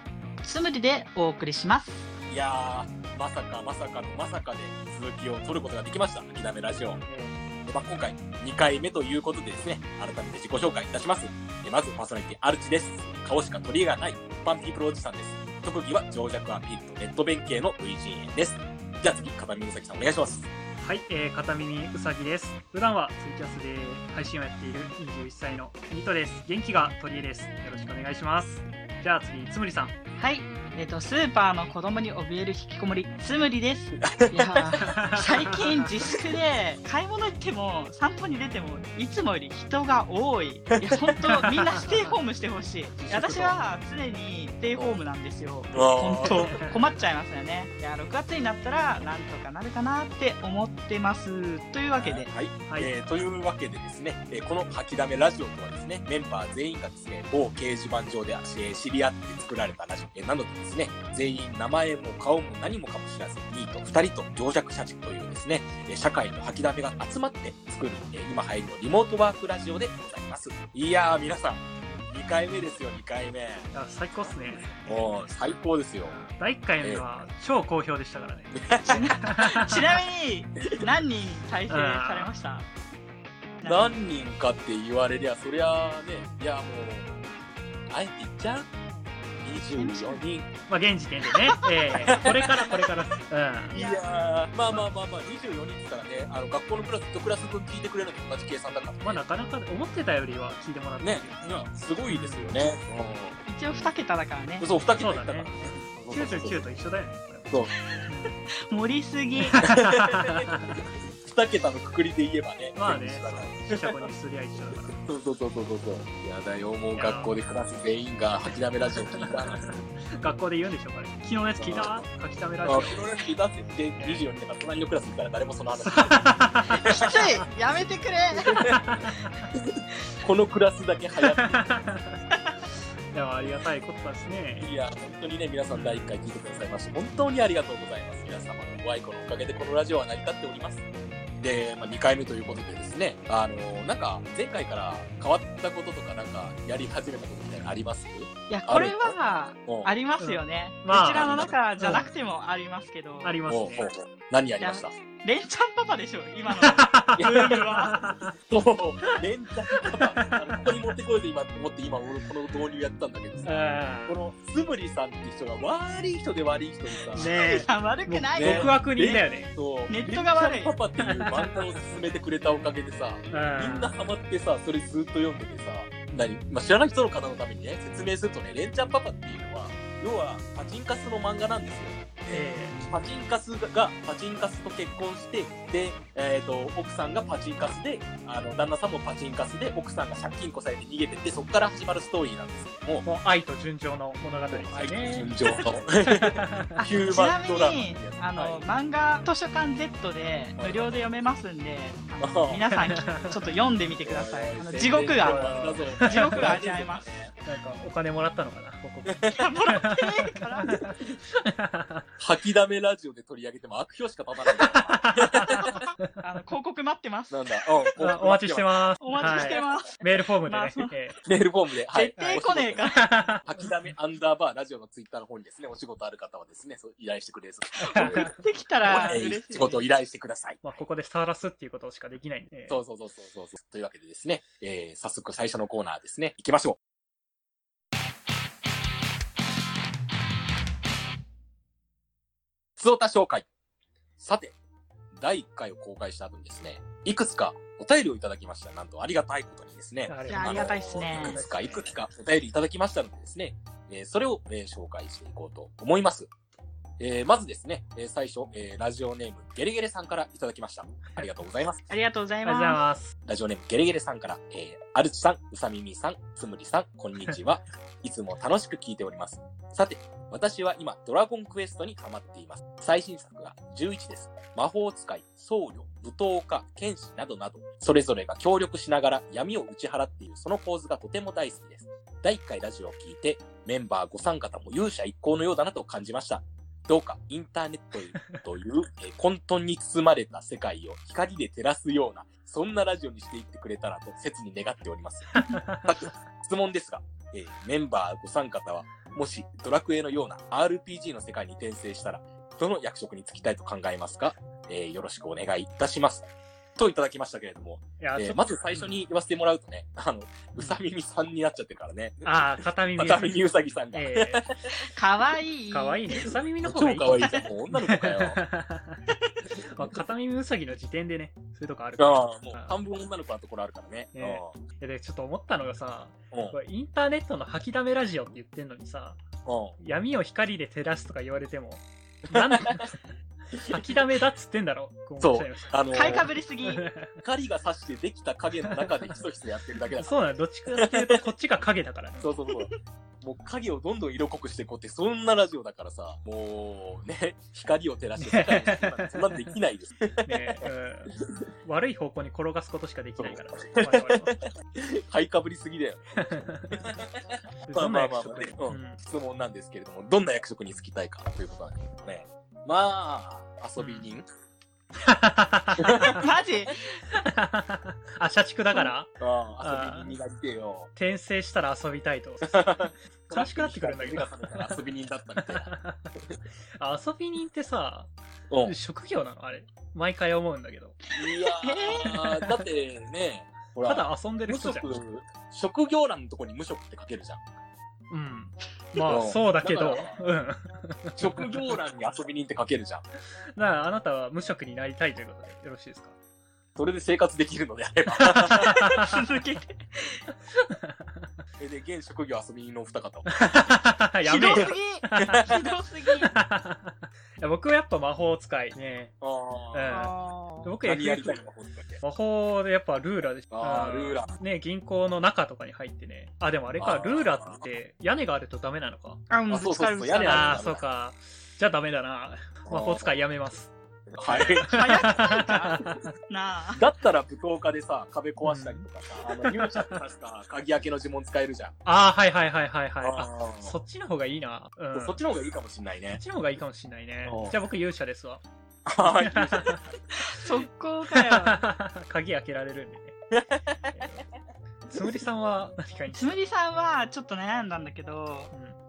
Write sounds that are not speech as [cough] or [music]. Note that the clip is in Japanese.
つむりでお送りしますいやー、まさかまさかのまさかで続きを取ることができました。吐きだめラジオ。でまあ、今回、2回目ということでですね、改めて自己紹介いたします。でまず、パーソナリティ、アルチです。顔しか取り柄がない、一般ピープルおじさんです。特技は、情弱アピールとネット弁慶の類人猿です。じゃあ次、片見美咲さんお願いします。はい、えー、片耳うさぎです普段はツイキャスで配信をやっている21歳のニトです元気が取り柄ですよろしくお願いしますじゃあ次つむりさんはいえっ、とスーパーの子供に怯える引きこもりつむり [laughs] ですいやー最近自粛で買い物行っても散歩に出てもいつもより人が多いいや本当みんなステイホームしてほしい私は常にステイホームなんですよ本当困っちゃいますよねいや6月になったらなんとかなるかなって思ってますというわけではい、はいえーというわけでですね、えーこの「吐きだめラジオ」とはですねメンバー全員がですね某掲示板上で、えー知り合って作られたラジオ、えーなのでですね全員名前も顔も何もかも知らずニート2人と情弱社畜というですね、えー社会の吐きだめが集まって作る、えー今入るのリモートワークラジオでございますいやー皆さん2回目ですよ2回目あ最高っすねもう最高ですよ第1回目は超好評でしたからねちなみに何人再生されました何人かって言われりゃそりゃあねいやもうあえて言っちゃう24人まあ現時点で [laughs] ね、えー、これからこれからっすうんいやーまあまあまあまあ24人ですからねあの学校のクラス1クラス分聞いてくれるのと同じ計算だからねまあなかなか思ってたよりは聞いてもらってねいやすごいですよね、一応2桁だからねうん、そう2桁そういっだた [laughs] からね99と一緒だよねこれ盛りす [laughs] ぎ2桁のくくりで言えばねまあね全部一緒だから四捨五入すりゃ一緒だからそうそうそうそうそうそういやだよもう学校でクラス全員が諦めラジオ [laughs] 聞いたら学校で言うんでしょこれ昨日のやつ聞いた書きためラジあオプロレス聞いたって言って24人だから隣のクラスいたから誰もその [laughs] 話きついやめ [laughs] てくれこのクラスだけ流行ってではありがたいことだしね。いや、本当にね、皆さん第1回聞いてくださいまして、本当にありがとうございます。皆様のご愛顧のおかげで、このラジオは成り立っております。で、まあ、2回目ということでですね、あの、なんか、前回から変わったこととか、なんか、やり始めたことみたいなのありますいやこれはうんありますよね、うんまあこちらの中じゃなくてもありますけど、ありますおう [laughs] おうね。おう何やりましたレンちゃんパパでしょ [laughs] 今のいやブームはそう、レンタルカバー。ここに持ってこいで今、思って今、俺この導入やったんだけどうんさ、このスムリさんって人が悪い人で悪い人にさ、ね [laughs] さん悪くないえ、ねよ、極悪人だよね。そうネットが悪レいンタルパパっていう漫画を勧めてくれたおかげでさ、みんみんなハマってさ、それずっと読んでてさ、何まあ、知らない人の方のためにね、説明するとね、レンチャンパパっていうのは、要はパチンカスの漫画なんですよ。えパチンカスがパチンカスと結婚して、で、えっ、と、奥さんがパチンカスで、あの、旦那さんもパチンカスで、奥さんが借金こされて逃げてって、そこから始まるストーリーなんですけどもー、もう愛と純情の物語ですはい、ね。純情と。あヒちューなマンドラマみにあの、はい漫画図書館 Z で無料で読めますんで、あのああ皆さんちょっと読んでみてくださいあの地獄が [laughs] が地獄が味わえます。なんかお金もらったのかな、こ [laughs] こ。いやもらってねえ [laughs] から吐きだめラジオで取り上げても悪評しか立たない。[laughs] あの広告待ってますなんだ、うんあお待ちしてます。お待ちしてはいます、メールフォームでまあそうねえメールフォームで。はい絶対来ねえからー。吐きだめアンダーバーラジオのツイッターの方にですね、お仕事ある方はですね、そう依頼してくれそう。 [laughs] できたらえ嬉しいー、仕事を依頼してください。まあここでさらすっていうことしかできないんで。そうそうそうそうそうそう。というわけでですね、えー、早速最初のコーナーですね、行きましょう。つおた紹介。さて、第1回を公開した後にですね、いくつかお便りをいただきました。なんとありがたいことにですね、あれいやありがたいっすねあのいくつかいくつかお便りいただきましたのでですね、えーそれを、えー紹介していこうと思います。えーまずですね、えー最初、えーラジオネームゲレゲレさんからいただきました。ありがとうございます。ありがとうござあいりがとうございまます。ラジオネームゲレゲレさんから、えー、アルチさん、うさみみさん、つむりさん、こんにちは。いつも楽しく聞いております。さて、私は今、ドラゴンクエストにハマっています。最新作が11です。魔法使い、僧侶、舞踏家、剣士などなど、それぞれが協力しながら闇を打ち払っているその構図がとても大好きです。第1回ラジオを聞いて、メンバーご参加方も勇者一行のようだなと感じました。どうかインターネットという [laughs] えー混沌に包まれた世界を光で照らすような、そんなラジオにしていってくれたらと切に願っております。さて、質問ですが、えーメンバーご参加方は、もしドラクエのような RPG の世界に転生したら、どの役職に就きたいと考えますか、えーよろしくお願いいたします。といただきましたけれども、いえやーちょっとまず最初に言わせてもらうとね、あの、うさ耳さんになっちゃってるからね。ああ片耳また耳うさぎさんが。えかわいえ [laughs] い。かわいいねうさ耳の方超がいい可愛いじゃん。もう女の子かよ。 [laughs] まあ、片耳うさぎの時点でねそういうとこあるからああ、もうああ半分女の子なところあるからね。ねえでちょっと思ったのがさうん。うん。これインターネットの吐きだめラジオって言ってんのにさう闇を光で照らすとか言われてもな [laughs] んで吐きだめだっつってんだろこ思っちゃいましん。たあの買いかぶりすぎ。光が差してできた影の中でひそひそやってるだけだから。そうなのどっちかっていうとこっちが影だから [laughs] ねそうそうそう。もう影をどんどん色濃くしていこうって、そんなラジオだからさ、もうね、光を照らして世界を作るなんて、そんなんできないです。ねうん悪い方向に転がすことしかできないから、そう我々は買いかぶりすぎだよ。[laughs] まあまあまでどんな役あ、職でううんん質問なんですけれども、どんな役職に就きたいかということなんですけどね。まあ、遊び人、マジ [laughs] あ、社畜だからああ遊び人になりてえよ。転生したら遊び [laughs] たいと。悲しくなってくるんだけど。遊び人だったみたいな。あ遊び人ってさ、うん。職業なのあれ。毎回思うんだけど。いやー、だってね、ほたら、だ遊んでる無人職じゃん。う、職業欄のとこに無職って書けるじゃん。ん。まあ、うんそうだけだどか、うん。だか職業欄に遊び人って書けるじゃん。らあなたは無職になりたいということでよろしいですかそれで生活できるのであれば。 [laughs] 続 [laughs] けて。それで、現職業遊び人のお二方は。やひべえどよすぎ。 [laughs] ひどすぎ。いや僕はやっぱ魔法使いね。ああー僕ー何やり FF たいのか、本当に。魔法でやっぱルーラーでしょ。あーうんルーラーね、銀行の中とかに入ってね。あ、でもあれかあ、ールーラーって屋根があるとダメなのか。あ、もあうそぶうつそうかそうるぶつ屋か根る。ああるあー、そうか。じゃあダメだな。魔法使いやめます。はい。早くないかな [laughs] あ。だったら、舞踏家でさ、壁壊したりとかさ、あの、勇者とかさ、鍵開けの呪文使えるじゃん。ああ、はいはいはいはいはい。ああーそっちの方がいいな。うん。そっちの方がいいかもしんないそっね。ちの方がいいかもしんないねうん。じゃあ僕勇 [laughs] 者ですわ。 [laughs] はい。勇者速攻かよ。鍵開けられるんで [laughs] ね。つむりさんは何かにつむりさんはちょっと悩んだんだけど、うん